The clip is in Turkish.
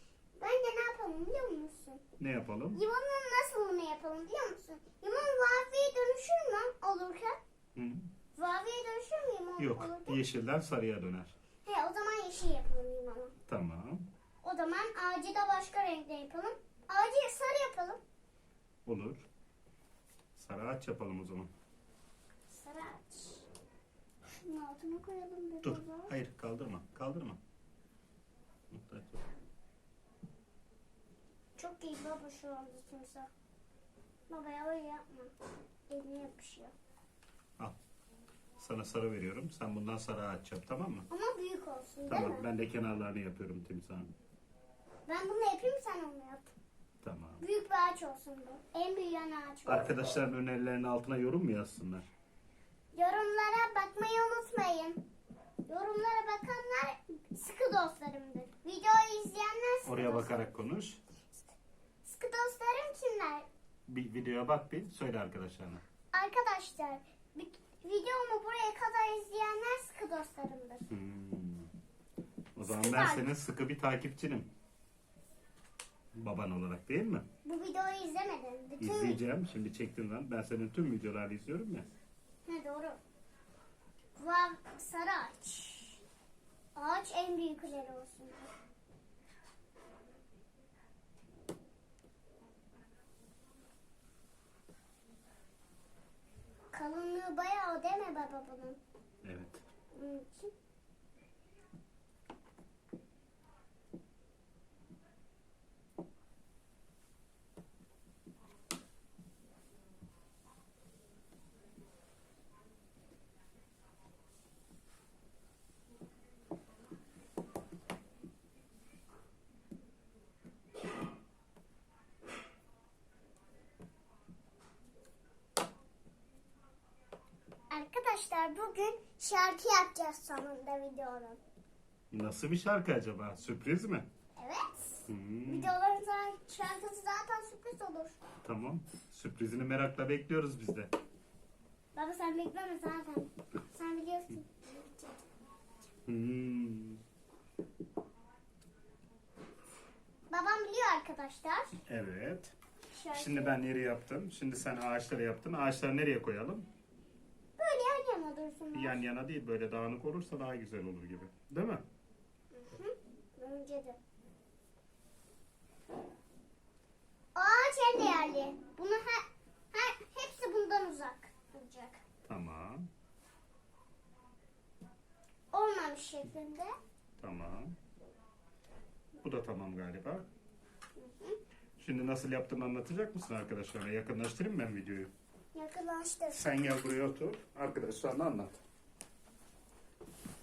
Bence ne yapalım biliyor musun? Ne yapalım? Limonun nasıl yapalım biliyor musun? Limon maviye dönüşür mü olurken? Hı? Maviye dönüşür mü limon Yok. olurken? Yeşilden sarıya döner. He o zaman yeşil yapalım limonu. Tamam. O zaman ağacı da başka renkte yapalım. Ağacı sarı yapalım. Olur. Sarı ağaç yapalım o zaman. Sarı ağaç. Şunun altına koyalım bir Dur. baba. Hayır kaldırma. Kaldırma. Muhtaç yok. Çok iyi baba şu anda timsah. Baba ya öyle yapma. Eline yapışıyor. sana sarı veriyorum. Sen bundan sarı ağaç yap tamam mı? Ama büyük olsun değil Tamam mi? ben de kenarlarını yapıyorum timsahın. Ben bunu yapayım sen onu yap. Tamam. Büyük bir ağaç olsun bu. En büyüyen ağaç olsun. Arkadaşların önerilerinin altına yorum mu yazsınlar? Yorumlara bakmayı unutmayın. Yorumlara bakanlar sıkı dostlarımdır. Videoyu izleyenler sıkı Oraya dostlarım. bakarak konuş. Sıkı dostlarım kimler? Bir videoya bak bir söyle arkadaşlarına. Arkadaşlar videomu buraya kadar izleyenler sıkı dostlarımdır. Hmm. O zaman Sıkı ben takip. senin sıkı bir takipçinim. Baban olarak değil mi? Bu videoyu izlemedin. Bütün... İzleyeceğim. Şimdi çektim lan. Ben senin tüm videolarını izliyorum ya. Vav sarı ağaç. Ağaç en büyükleri olsun. Kalınlığı bayağı mi baba bunun? Evet. Bunun için. Arkadaşlar bugün şarkı yapacağız sonunda videonun. Nasıl bir şarkı acaba? Sürpriz mi? Evet. Hmm, Videoların şarkısı zaten sürpriz olur. tamam. Sürprizini merakla bekliyoruz biz de. Baba sen bekleme zaten. Sen biliyorsun. Hmm, Babam biliyor arkadaşlar. evet. Şarkı. Şimdi ben yeri yaptım. Şimdi sen ağaçları yaptın. Ağaçları nereye koyalım? Böyle yan yana dursunlar. Yan yana değil. Böyle dağınık olursa daha güzel olur gibi. Değil mi? Hı, Bence de. Ağaç en değerli. Bunu her, her, hepsi bundan uzak olacak. Tamam. Olmamış şeklinde. Tamam. Bu da tamam galiba. Şimdi nasıl yaptığımı anlatacak mısın arkadaşlarına? Yakınlaştırayım ben videoyu. Yakınlaştır. Sen gel buraya otur. Arkadaşlarına anlat.